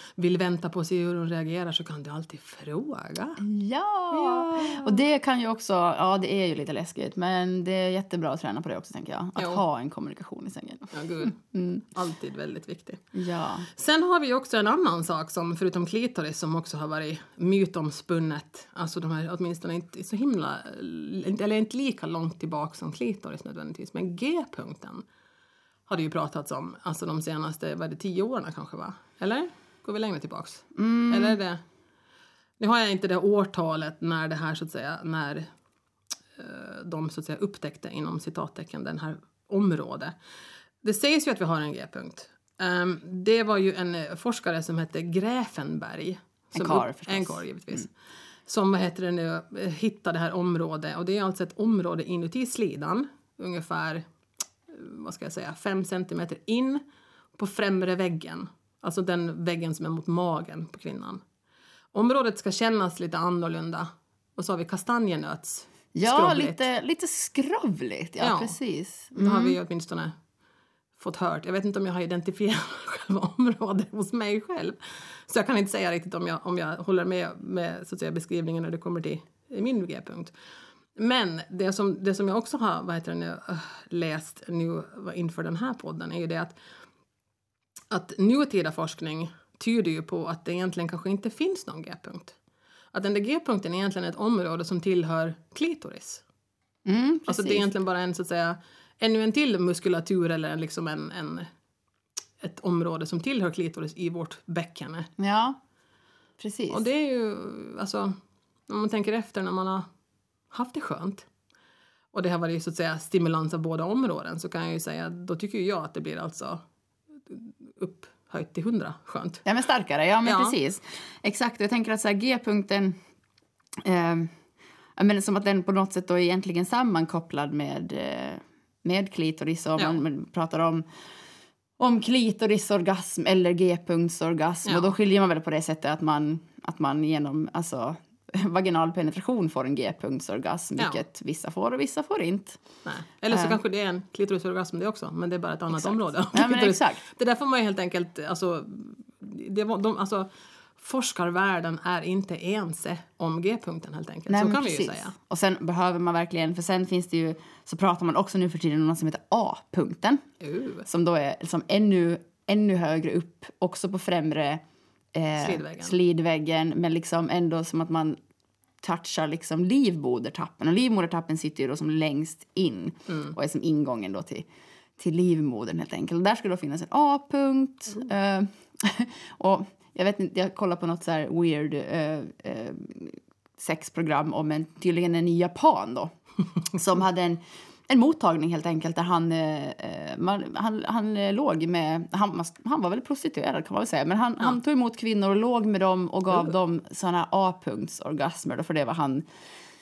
vill vänta på att se hur hon reagerar så kan du alltid fråga. Ja! Och det kan ju också, ja det är ju lite läskigt men det är jättebra att träna på det också tänker jag. Att Jo. ha en kommunikation i sängen. Ja, gud. Alltid väldigt viktigt. Ja. Sen har vi också en annan sak som förutom klitoris som också har varit mytomspunnet. Alltså de här åtminstone inte så himla, eller inte lika långt tillbaka som klitoris nödvändigtvis. Men G-punkten har det ju pratats om, alltså de senaste, vad är det, tio åren kanske va? Eller? Går vi längre tillbaks? Eller är det? Nu har jag inte det årtalet när det här så att säga, när eh, de så att säga upptäckte inom citattecken den här området. Det sägs ju att vi har en G-punkt. Ehm, det var ju en eh, forskare som hette Gräfenberg. En som karl förstås. En karl givetvis. Som vad heter det nu, eh, hittade det här området. Och det är alltså ett område inuti slidan. Ungefär, vad ska jag säga, fem centimeter in på främre väggen. Alltså den väggen som är mot magen på kvinnan. Området ska kännas lite annorlunda. Och så har vi kastanjenöts. Ja, skrovligt. lite, lite skrovligt. Ja, Ja. precis. Det har vi åtminstone fått hört. Jag vet inte om jag har identifierat själva området hos mig själv. Så jag kan inte säga riktigt om jag, om jag håller med med så att säga, beskrivningen när det kommer till min G-punkt. Men det som, det som jag också har vad heter det nu, äh, läst nu inför den här podden är ju det att, att nutida forskning tyder ju på att det egentligen kanske inte finns någon G-punkt. Att den där G-punkten är egentligen ett område som tillhör klitoris. Mm. Alltså det är egentligen bara en så att säga ännu en till muskulatur eller liksom en, en, ett område som tillhör klitoris i vårt bäcken. Ja, precis. Och det är ju, alltså, om man tänker efter när man har haft det skönt och det har varit så att säga stimulans av båda områden så kan jag ju säga, då tycker jag att det blir alltså upphöjt till hundra skönt. Ja, men starkare. Ja, men Ja. precis. Exakt. Jag tänker att så G-punkten... Eh, menar, som att den på något sätt då är egentligen sammankopplad med, eh, med klitoris. Och Ja. man, man pratar om, om klitorisorgasm eller G-punktsorgasm. Ja. Och då skiljer man väl på det sättet att man, att man genom alltså, vaginal penetration får en G-punktsorgasm. Ja. Vilket vissa får och vissa får inte. Nej. Eller så Äh. kanske det är en klitorisorgasm det också, men det är bara ett annat Exakt. område. Ja, men exakt. Det där får man ju helt enkelt, alltså, det var, de, alltså forskarvärlden är inte ense om G-punkten helt enkelt. Nej, så kan vi ju precis. säga. Och sen behöver man verkligen, för sen finns det ju, så pratar man också nu för tiden om något som heter A-punkten. Uh, Som då är liksom ännu, ännu högre upp, också på främre eh, Slidväggen. slidväggen. Men liksom ändå som att man touchar liksom livmodertappen. Och livmodertappen sitter ju då som längst in Mm. och är som ingången då till, till livmodern helt enkelt. Där ska det finnas en A-punkt. Eh, och jag vet inte, jag kollar på något så här weird eh, eh, sexprogram om en, tydligen en japan då. som hade en, en mottagning helt enkelt där han, eh, eh man, han, han eh, låg med, han, han var väl prostituerad kan man säga, men han, Ja. han tog emot kvinnor och låg med dem och gav dem såna A-punktsorgasmer, för det var han